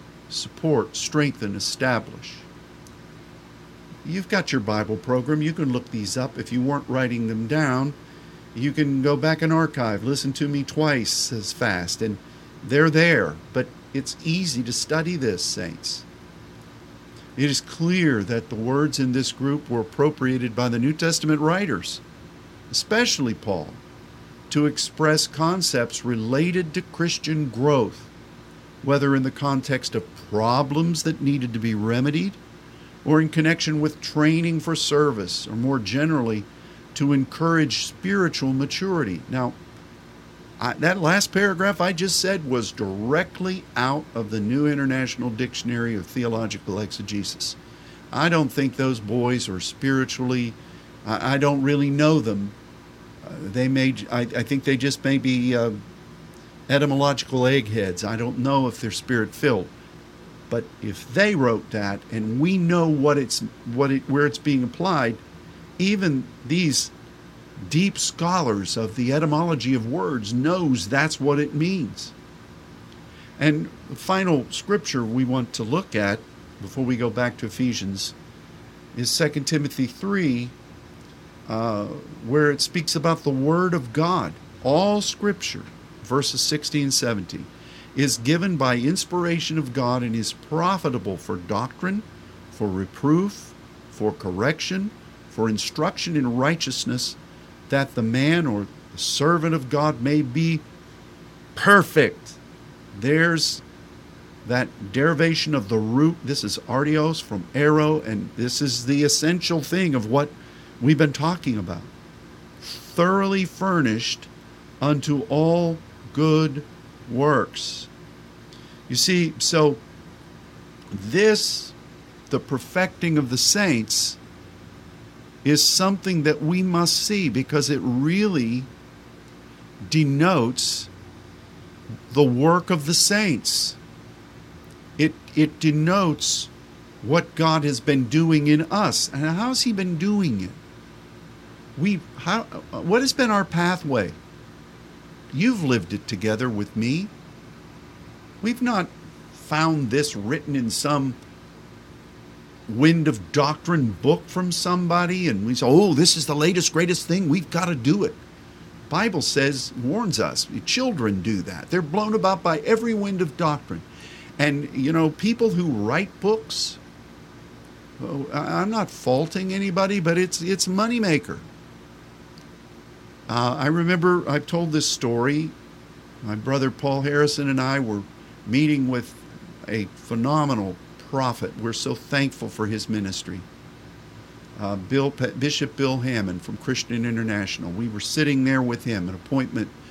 support, strengthen, establish. You've got your Bible program. You can look these up. If you weren't writing them down, you can go back and archive, listen to me twice as fast, and they're there. But it's easy to study this, saints. It is clear that the words in this group were appropriated by the New Testament writers, especially Paul to express concepts related to Christian growth, whether in the context of problems that needed to be remedied or in connection with training for service or more generally to encourage spiritual maturity. Now, I, that last paragraph I just said was directly out of the New International Dictionary of Theological Exegesis. I don't think those boys are spiritually, I, I don't really know them, they may, I, I, think they just may be uh, etymological eggheads. I don't know if they're spirit filled. But if they wrote that and we know what it's, what it, where it's being applied, even these deep scholars of the etymology of words knows that's what it means. And the final scripture we want to look at before we go back to Ephesians is 2 Timothy 3 uh, where it speaks about the Word of God. All Scripture, verses 16 and 17, is given by inspiration of God and is profitable for doctrine, for reproof, for correction, for instruction in righteousness, that the man or the servant of God may be perfect. There's that derivation of the root. This is artios from arrow, and this is the essential thing of what we've been talking about. Thoroughly furnished unto all good works. You see, so this, the perfecting of the saints, is something that we must see because it really denotes the work of the saints. It, it denotes what God has been doing in us. And how's He been doing it? we how what has been our pathway you've lived it together with me we've not found this written in some wind of doctrine book from somebody and we say oh this is the latest greatest thing we've got to do it bible says warns us children do that they're blown about by every wind of doctrine And, you know, people who write books, oh, I'm not faulting anybody, but it's, it's moneymaker. Uh, I remember I've told this story. My brother Paul Harrison and I were meeting with a phenomenal prophet. We're so thankful for his ministry. Uh, Bill, Bishop Bill Hamon from Christian International. We were sitting there with him, an appointment